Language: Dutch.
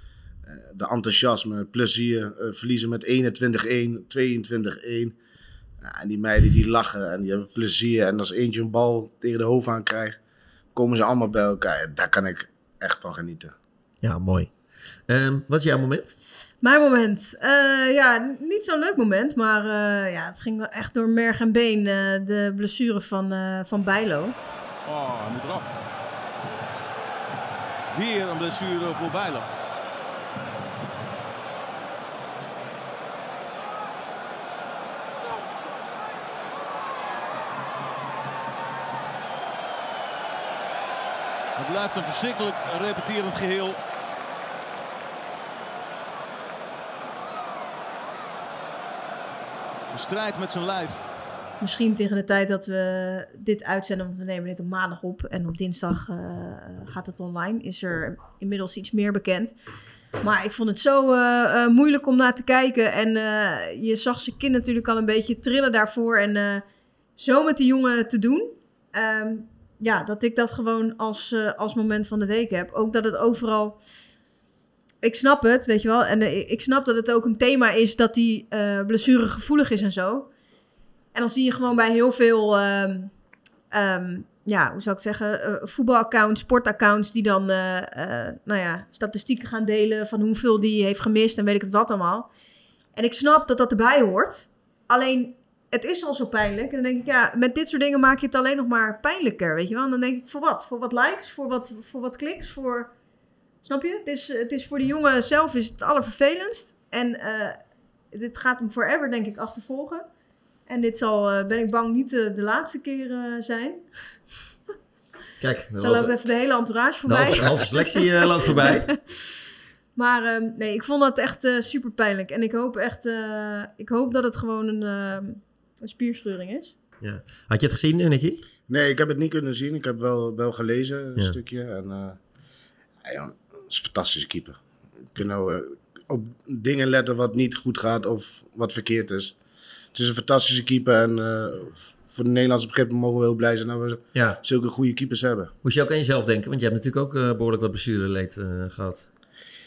eh, de enthousiasme, het plezier, eh, verliezen met 21-1, 22-1. Ja, en die meiden die lachen en die hebben plezier. En als eentje een bal tegen de hoofd aan krijgt, komen ze allemaal bij elkaar. Daar kan ik echt van genieten. Ja, mooi. Ehm, wat is jouw moment? Mijn moment. Eh, ja, niet zo'n leuk moment, maar eh, ja, het ging wel echt door merg en been. eh, de blessure van, eh, van Bijlo. Oh, hij moet eraf. Weer een blessure voor Bijlo. Het blijft een verschrikkelijk repeterend geheel. De strijd met zijn lijf. Misschien tegen de tijd dat we dit uitzenden, want we nemen dit op maandag op en op dinsdag eh, gaat het online, is er inmiddels iets meer bekend. Maar ik vond het zo eh, eh, moeilijk om naar te kijken. En eh, je zag zijn kind natuurlijk al een beetje trillen daarvoor. En eh, zo met die jongen te doen. ehm, ja, dat ik dat gewoon als, eh, als moment van de week heb. Ook dat het overal. Ik snap het, weet je wel. En eh, ik snap dat het ook een thema is dat die eh blessure gevoelig is en zo. En dan zie je gewoon bij heel veel, ehm, ehm, ja, hoe zou ik het zeggen, eh, voetbalaccounts, sportaccounts die dan, eh, eh, nou ja, statistieken gaan delen van hoeveel die heeft gemist en weet ik het wat allemaal. En ik snap dat dat erbij hoort. Alleen, het is al zo pijnlijk. En dan denk ik, ja, met dit soort dingen maak je het alleen nog maar pijnlijker, weet je wel. En dan denk ik, voor wat? Voor wat likes? Voor wat, voor wat kliks? Voor, snap je? Het is, het is voor de jongen zelf is het allervervelendst. En eh, dit gaat hem forever, denk ik, achtervolgen. En dit zal, eh, ben ik bang, niet eh, de laatste keer eh, zijn. Kijk, Daar loopt even de hele entourage de halve, voorbij. de halve selectie eh, loopt voorbij. Maar ehm, nee, ik vond dat echt super pijnlijk. En ik hoop echt, eh, ik hoop dat het gewoon een, ehm, een spierscheuring is. Had je het gezien, eh, Nicky? Nee, ik heb het niet kunnen zien. Ik heb wel, wel gelezen, een Ja. stukje. En, eh ja, joh, het is een fantastische keeper. Je kunt nou eh, op dingen letten wat niet goed gaat of wat verkeerd is. Het is een fantastische keeper. En eh, voor de Nederlandse begrippen mogen we heel blij zijn dat we Ja. zulke goede keepers hebben. Moest je ook aan jezelf denken, want je hebt natuurlijk ook eh, behoorlijk wat blessureleed eh, gehad.